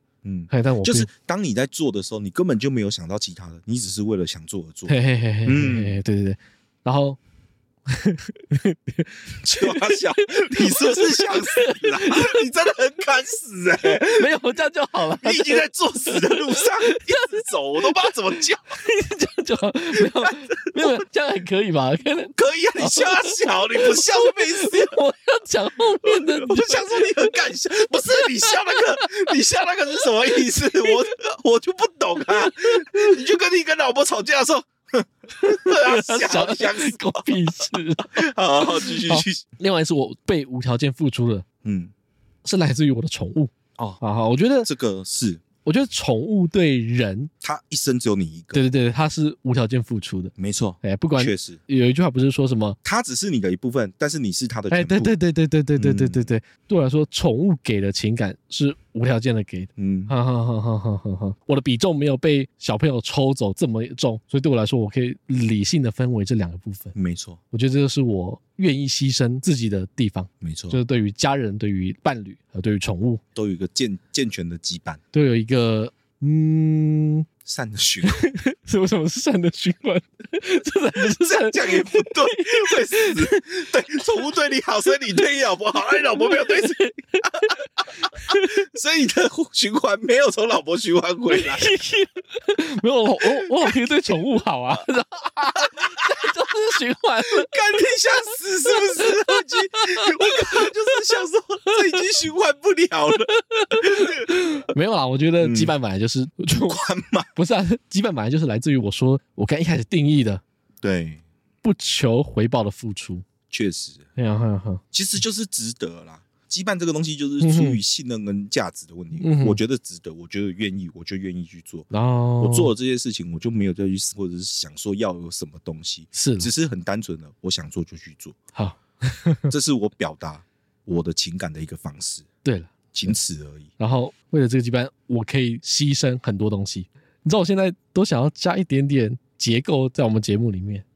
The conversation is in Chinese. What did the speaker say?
嗯，哎，但我就是并当你在做的时候，你根本就没有想到其他的，你只是为了想做而做，嘿嘿嘿嘿，嗯嗯，对对对，然后就要想，你是不是想死 啊？你真的很敢死哎、没有这样就好了， 你已经在作死的路上一直走，我都不知道怎么叫。这样 就好，没有没有这样还可以吧？可能可以啊，你笑啊笑，你不笑就没事。我要讲后面的，我就想说你很敢笑，不是你笑那个，你 笑那个是什么意思？我我就不懂啊！你就跟你跟老婆吵架的时候， 哼，笑小想死狗屁事。好好继续好继续，另外是我被无条件付出的，嗯，是来自于我的宠物哦，啊。哈我觉得，这个是我觉得宠物对人，他一生只有你一个，对对对，它是无条件付出的。没错，哎，不管确实，有一句话不是说什么？他只是你的一部分，但是你是他的全哎，部。对对对对对对对对嗯对对，对我来说，宠物给的情感是无条件的给的。 嗯，哈哈哈哈哈哈哈！我的比重没有被小朋友抽走这么重，所以对我来说，我可以理性的分为这两个部分。没错，我觉得这就是我愿意牺牲自己的地方，没错就，是对于家人、对于伴侣和对于宠物，都有一个健健全的羁绊，都有一个嗯， 善的循环。什么什么是善的循环， 这才不是这善样讲也不对，会死。对，宠物对你好，所以你对你老婆好，而你老婆没有对你， 所以你的循环没有从老婆循环回来。没有我我我老可以对宠物好啊，然后这就是循环了。干你想死是不是？我已经，我刚刚就是想说，这已经循环不了了，没有啦，我觉得嗯羁绊本来就是，关嘛。不是啊，羁绊本来就是来自于我说我刚一开始定义的对，不求回报的付出。确实，哎呀哈哈，其实就是值得啦。羁绊这个东西就是出于信任跟价值的问题。嗯嗯哼哦我觉得值得，我觉得愿意，我就愿意去做。然后我做了这些事情，我就没有再去思，或者是想说要有什么东西。是只是很单纯的，我想做就去 做，好，这是我表达我的情感的一个方式，对了。仅此而已。然后为了这个羁绊，我可以牺牲很多东西。你知道我现在都想要加一点点结构在我们节目里面，